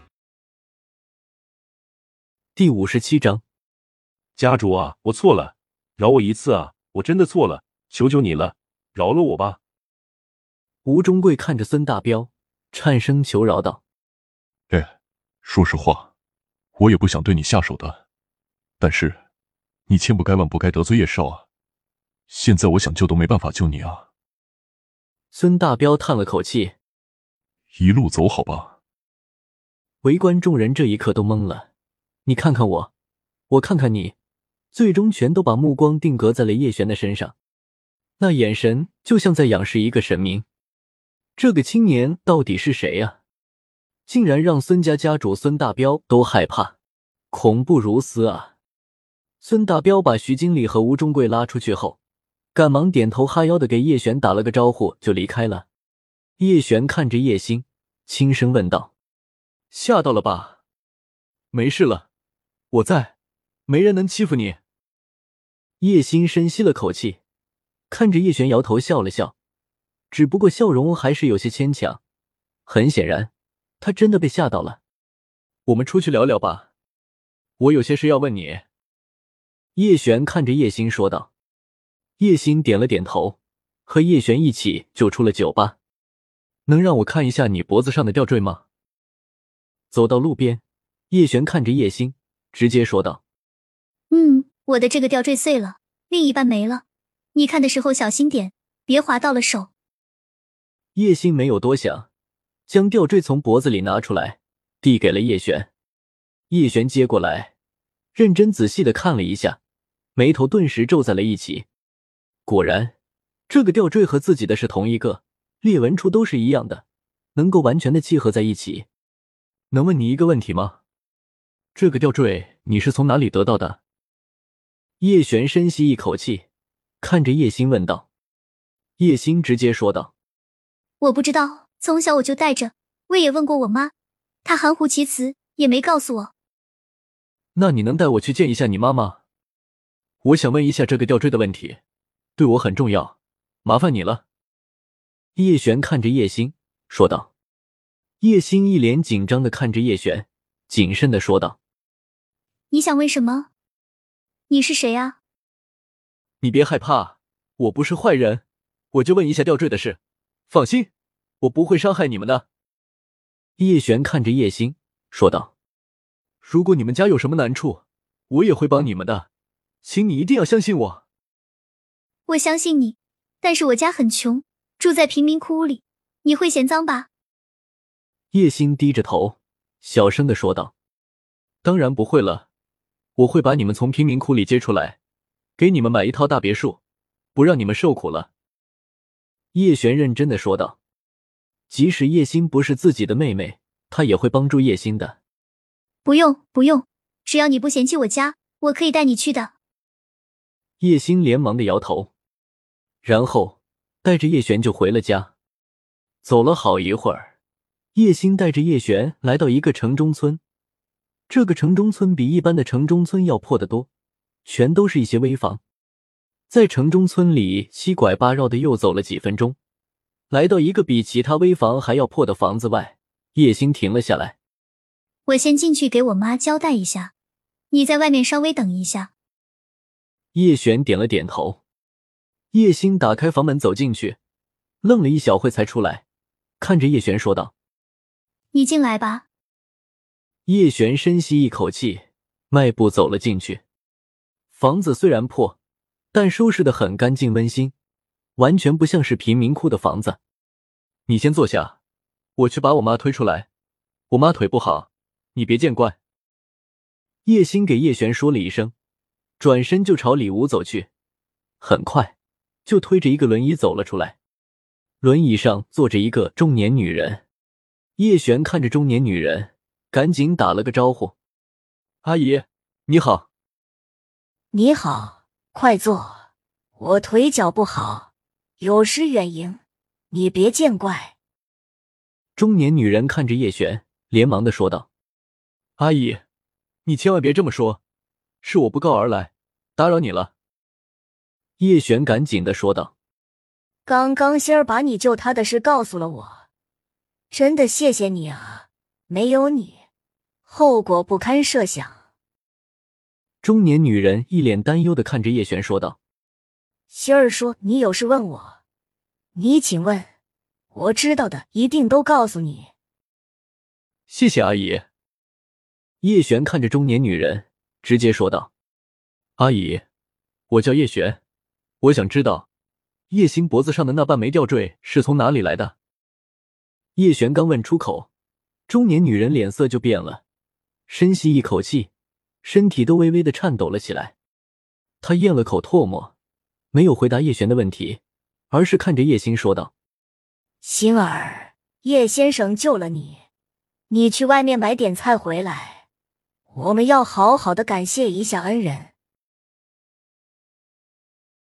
第五十七章，家主啊，我错了，饶我一次啊！我真的错了，求求你了，饶了我吧！吴中贵看着孙大彪，颤声求饶道：“哎，说实话，我也不想对你下手的，但是你千不该万不该得罪叶少啊！现在我想救都没办法救你啊！”孙大彪叹了口气：“一路走好吧。”围观众人这一刻都懵了。你看看我，我看看你，最终全都把目光定格在了叶璇的身上，那眼神就像在仰视一个神明。这个青年到底是谁呀？竟然让孙家家主孙大彪都害怕，恐怖如斯啊！孙大彪把徐经理和吴中贵拉出去后，赶忙点头哈腰的给叶璇打了个招呼，就离开了。叶璇看着叶星，轻声问道：“吓到了吧？没事了。”我在，没人能欺负你。叶星深吸了口气，看着叶璇摇头笑了笑，只不过笑容还是有些牵强。很显然，他真的被吓到了。我们出去聊聊吧，我有些事要问你。叶璇看着叶星说道。叶星点了点头，和叶璇一起就出了酒吧。能让我看一下你脖子上的吊坠吗？走到路边，叶璇看着叶星。直接说道：“嗯，我的这个吊坠碎了，另一半没了。你看的时候小心点，别划到了手。”叶星没有多想，将吊坠从脖子里拿出来，递给了叶璇。叶璇接过来，认真仔细的看了一下，眉头顿时皱在了一起。果然，这个吊坠和自己的是同一个，裂纹处都是一样的，能够完全的契合在一起。能问你一个问题吗？这个吊坠你是从哪里得到的？叶璇深吸一口气，看着叶星问道。叶星直接说道：“我不知道，从小我就带着，我也问过我妈，她含糊其辞，也没告诉我。”那你能带我去见一下你妈吗？我想问一下这个吊坠的问题，对我很重要，麻烦你了。叶璇看着叶星说道。叶星一脸紧张的看着叶璇，谨慎的说道。你想问什么？你是谁啊？你别害怕，我不是坏人，我就问一下吊坠的事。放心，我不会伤害你们的。叶璇看着叶星说道：“如果你们家有什么难处，我也会帮你们的，请你一定要相信我。”我相信你，但是我家很穷，住在贫民窟里，你会嫌脏吧？叶星低着头，小声的说道：“当然不会了。”我会把你们从贫民窟里接出来，给你们买一套大别墅，不让你们受苦了。”叶璇认真的说道。即使叶心不是自己的妹妹，他也会帮助叶心的。不用，不用，只要你不嫌弃我家，我可以带你去的。叶心连忙的摇头，然后带着叶璇就回了家。走了好一会儿，叶心带着叶璇来到一个城中村。这个城中村比一般的城中村要破得多，全都是一些危房。在城中村里七拐八绕的又走了几分钟，来到一个比其他危房还要破的房子外，叶星停了下来。我先进去给我妈交代一下，你在外面稍微等一下。叶璇点了点头。叶星打开房门走进去，愣了一小会才出来，看着叶璇说道：“你进来吧。”叶璇深吸一口气，迈步走了进去。房子虽然破，但收拾的很干净温馨，完全不像是贫民窟的房子。你先坐下，我去把我妈推出来。我妈腿不好，你别见怪。叶星给叶璇说了一声，转身就朝里屋走去。很快，就推着一个轮椅走了出来。轮椅上坐着一个中年女人。叶璇看着中年女人。赶紧打了个招呼：“阿姨，你好。”“你好，快坐。我腿脚不好，有失远迎，你别见怪。”中年女人看着叶璇，连忙的说道：“阿姨，你千万别这么说，是我不告而来，打扰你了。”叶璇赶紧的说道：“刚刚仙儿把你救他的事告诉了我，真的谢谢你啊！没有你，后果不堪设想。”中年女人一脸担忧的看着叶璇说道：“仙儿说你有事问我，你请问，我知道的一定都告诉你。”谢谢阿姨。叶璇看着中年女人，直接说道：“阿姨，我叫叶璇。”我想知道，叶星脖子上的那半枚吊坠是从哪里来的？叶璇刚问出口，中年女人脸色就变了，深吸一口气，身体都微微的颤抖了起来。她咽了口唾沫，没有回答叶璇的问题，而是看着叶星说道：“星儿，叶先生救了你，你去外面买点菜回来，我们要好好的感谢一下恩人。”